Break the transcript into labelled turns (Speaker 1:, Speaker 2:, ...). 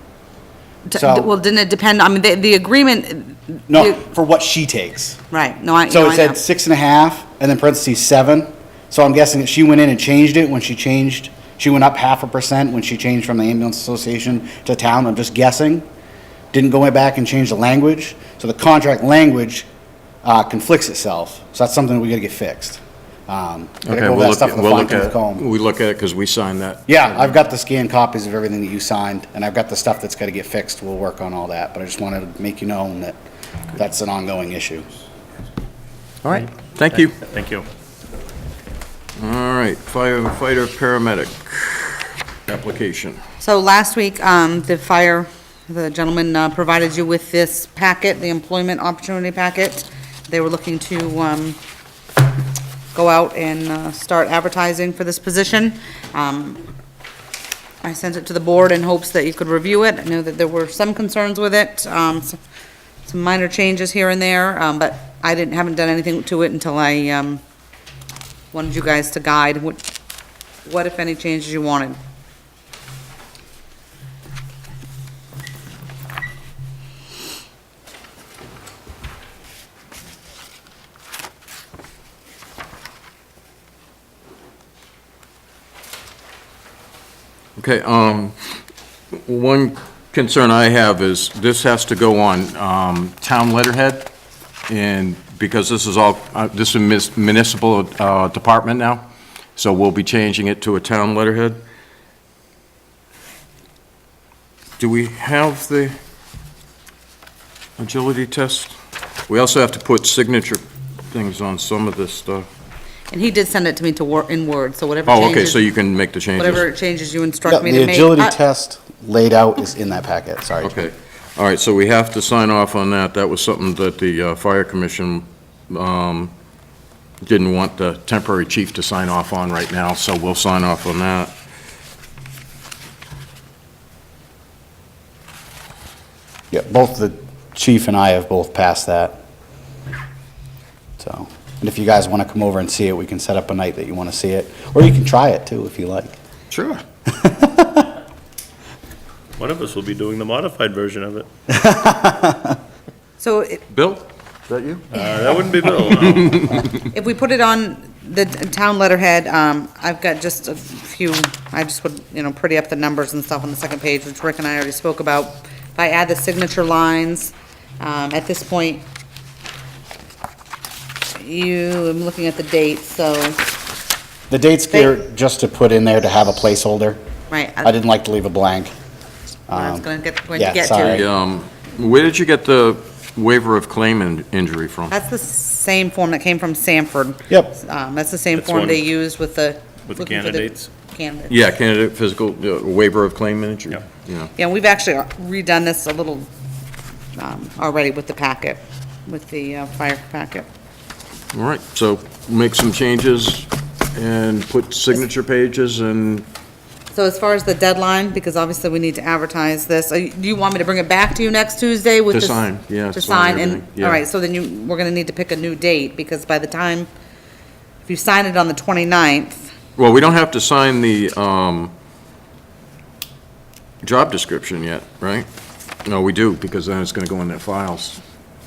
Speaker 1: D-
Speaker 2: So-
Speaker 1: Well, didn't it depend, I mean, the, the agreement,
Speaker 2: No,
Speaker 1: You-
Speaker 2: for what she takes.
Speaker 1: right, no, I, no,
Speaker 2: So
Speaker 1: I
Speaker 2: it
Speaker 1: know.
Speaker 2: said six and a half, and then parentheses seven. So I'm guessing that she went in and changed it when she changed, she went up half a percent when she changed from the ambulance association to town, I'm just guessing. Didn't go back and change the language, so the contract language uh, conflicts itself. So that's something we gotta get fixed. Um, gotta
Speaker 3: Okay,
Speaker 2: go over
Speaker 3: we'll
Speaker 2: that
Speaker 3: look,
Speaker 2: stuff with the
Speaker 3: we'll look
Speaker 2: fine-tooth
Speaker 3: at,
Speaker 2: comb.
Speaker 3: we look at it because we signed that.
Speaker 2: Yeah, I've got the scanned copies of everything that you signed, and I've got the stuff that's gotta get fixed, we'll work on all that, but I just wanted to make you know that that's an ongoing issue.
Speaker 3: All right, thank you.
Speaker 4: Thank you.
Speaker 3: All right, firefighter, paramedic application.
Speaker 1: So last week, um, the fire, the gentleman uh, provided you with this packet, the employment opportunity packet. They were looking to, um, go out and, uh, start advertising for this position. Um, I sent it to the board in hopes that you could review it. I know that there were some concerns with it, um, s- some minor changes here and there, um, but I didn't, haven't done anything to it until I, um, wanted you guys to guide what, what if any changes you wanted.
Speaker 3: Okay, um, one concern I have is this has to go on, um, town letterhead. And because this is all, uh, this is mis- municipal, uh, department now, so we'll be changing it to a town letterhead. Do we have the agility test? We also have to put signature things on some of this stuff.
Speaker 1: And he did send it to me to wor, in Word, so whatever
Speaker 3: Oh, okay,
Speaker 1: changes,
Speaker 3: so you can make the changes.
Speaker 1: whatever changes you
Speaker 2: Yeah,
Speaker 1: instruct me to
Speaker 2: the
Speaker 1: make. Uh,
Speaker 2: agility
Speaker 1: I-
Speaker 2: test laid out is in that packet, sorry.
Speaker 3: Okay, all right, so we have to sign off on that. That was something that the uh, Fire Commission um, didn't want the temporary chief to sign off on right now, so we'll sign off on that.
Speaker 2: Yeah, both the chief and I have both passed that. So, and if you guys want to come over and see it, we can set up a night that you want to see it, or you can try it too if you like.
Speaker 3: Sure.
Speaker 4: One of us will be doing the modified version of it.
Speaker 1: So i-
Speaker 3: Bill? Is that you?
Speaker 4: Uh, That wouldn't be Bill, no.
Speaker 1: if we put it on the t- town letterhead, um, I've got just a few, I just would, you know, pretty up the numbers and stuff on the second page, which Rick and I already spoke about. If I add the signature lines, um, at this point, you, I'm looking at the date, so,
Speaker 2: The date's there just to put in there to have a placeholder.
Speaker 1: right,
Speaker 2: I didn't like to leave a blank. Um,
Speaker 1: I was gonna get, going to
Speaker 2: yeah,
Speaker 1: get
Speaker 2: sorry.
Speaker 1: to.
Speaker 3: Um, Where did you get the waiver of claim in- injury from?
Speaker 1: That's the same form that came from Sanford.
Speaker 2: Yep.
Speaker 1: Um, that's the same
Speaker 4: That's
Speaker 1: form
Speaker 4: one-
Speaker 1: they used with the.
Speaker 4: with the
Speaker 1: looking for
Speaker 4: candidates?
Speaker 1: Candidates.
Speaker 3: Yeah, candidate physical, uh, waiver of claim injury?
Speaker 4: Yep.
Speaker 3: Yeah.
Speaker 1: Yeah, we've actually redone this a little, um, already with the packet, with the uh, fire packet.
Speaker 3: All right, so make some changes and put signature pages and
Speaker 1: So as far as the deadline, because obviously we need to advertise this, uh, do you want me to bring it back to you next Tuesday with
Speaker 3: To
Speaker 1: this?
Speaker 3: sign, yeah,
Speaker 1: To
Speaker 3: to
Speaker 1: sign,
Speaker 3: sign
Speaker 1: and,
Speaker 3: everything, yeah.
Speaker 1: all right, so then you, we're gonna need to pick a new date, because by the time, if you sign it on the 29th,
Speaker 3: Well, we don't have to sign the um, job description yet, right? No, we do, because then it's going to go in their files.